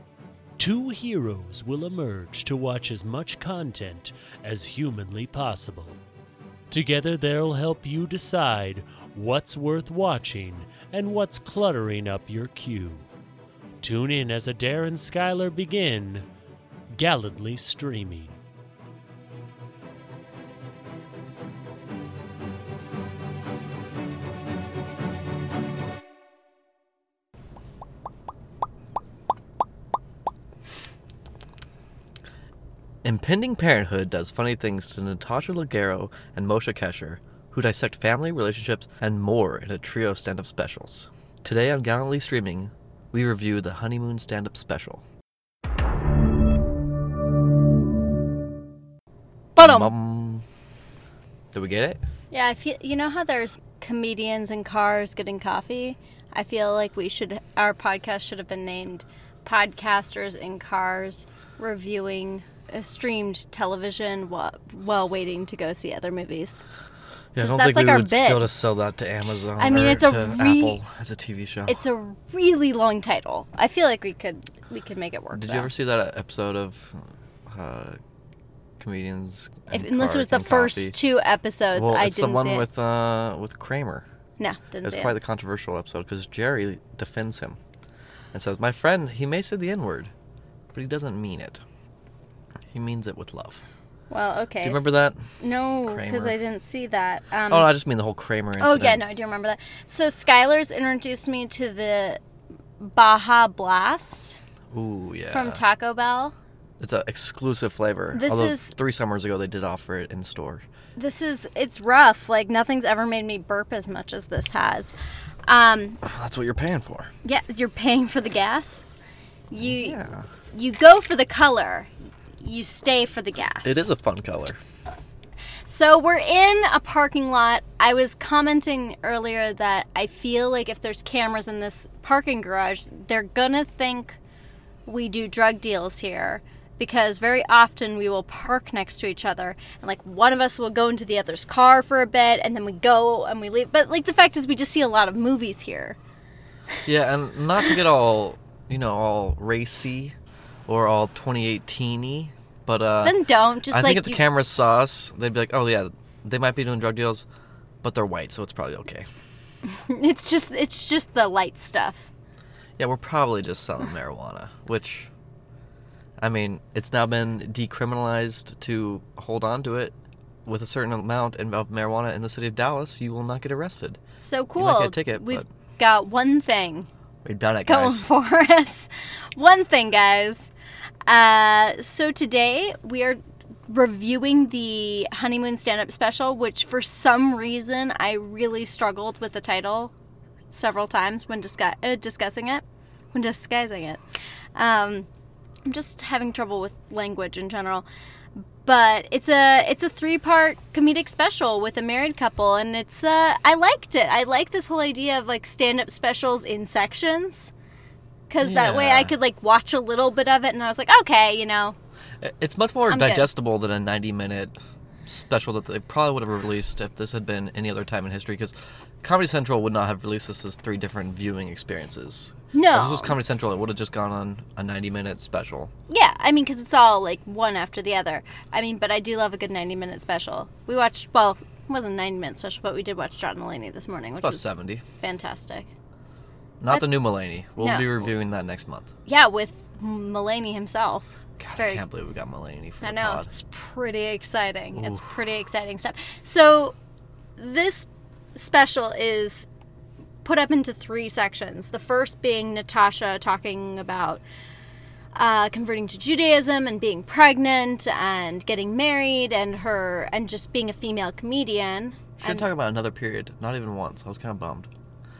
two heroes will emerge to watch as much content as humanly possible. Together, they'll help you decide what's worth watching and what's cluttering up your queue. Tune in as Adair and Skylar begin gallantly streaming. Impending Parenthood does funny things to Natasha Leggero and Moshe Kesher, who dissect family, relationships, and more in a trio of stand up specials. Today on Gallantly Streaming, we review the Honeymoon stand up special. But Oh. um, Mum. Did we get it? yeah, I feel you know how there's comedians in cars getting coffee. I feel like we should our podcast should have been named "Podcasters in Cars Reviewing uh, Streamed Television while, while Waiting to Go See Other Movies." Yeah, I 'Cause don't that's think like we our would bit. be able to sell that to Amazon I mean, or it's a to re- Apple as a TV show. It's a really long title. I feel like we could we could make it work. Did though. you ever see that episode of uh, Comedians? If, and unless it Car was the and first Coffee? two episodes, well, I it's didn't the one see it. with uh, with Kramer. no, didn't It's see quite it. the controversial episode because Jerry defends him and says, "My friend, he may say the N word, but he doesn't mean it. He means it with love." Well, okay. Do you remember that? so- no, because Kramer? I didn't see that. Um, oh, no, I just mean the whole Kramer incident. Oh yeah, no, I do remember that. So Skylar's introduced me to the Baja Blast Ooh, yeah. from Taco Bell. it's an exclusive flavor. This Although is- three summers ago they did offer it in store. This is it's rough. Like nothing's ever made me burp as much as this has. Um, That's what you're paying for. yeah, you're paying for the gas. You Yeah. you go for the color. You stay for the gas. It is a fun color. So we're in a parking lot. I was commenting earlier that I feel like if there's cameras in this parking garage, they're gonna think we do drug deals here because very often we will park next to each other and like one of us will go into the other's car for a bit and then we go and we leave. But like the fact is we just see a lot of movies here. Yeah, and not to get all you know all racy or all 2018y, but uh, Then don't just I like think if the you- cameras saw us, they'd be like, "Oh yeah, they might be doing drug deals, but they're white, so it's probably okay." it's just it's just the light stuff. Yeah, we're probably just selling marijuana, which, I mean, it's now been decriminalized to hold on to it with a certain amount in- of marijuana in the city of Dallas. You will not get arrested. So You might cool. get a ticket, We've but- got one thing. We've done it, going guys. for us. One thing, guys. Uh, so today we are reviewing the honeymoon stand-up special, which for some reason I really struggled with the title several times when discuss- uh, discussing it, when disguising it. Um, I'm just having trouble with language in general. But it's a it's a three part comedic special with a married couple, and it's uh, I liked it. I like this whole idea of like stand up specials in sections, because that way I Yeah. could like watch a little bit of it, and I was like, okay, you know, I- It's much more I'm good. digestible than a 90 minute special that they probably would have released if this had been any other time in history because Comedy Central would not have released this as three different viewing experiences. If no, this was Comedy Central, it would have just gone on a 90 minute special. yeah. I mean, because it's all like one after the other. I mean, but I do love a good ninety minute special. We watched well, it wasn't a ninety minute special, but we did watch John Mulaney this morning, which About was 70. fantastic. Not But- the new Mulaney. We'll No. be reviewing that next month. Yeah, with Mulaney himself. It's God, I very can't believe we got Mulaney for I the know pod. it's pretty exciting. It's pretty exciting stuff. So this special is put up into three sections. The first being Natasha talking about uh, converting to Judaism and being pregnant and getting married and her and just being a female comedian. Should And talk about another period. Not even once. I was kind of bummed.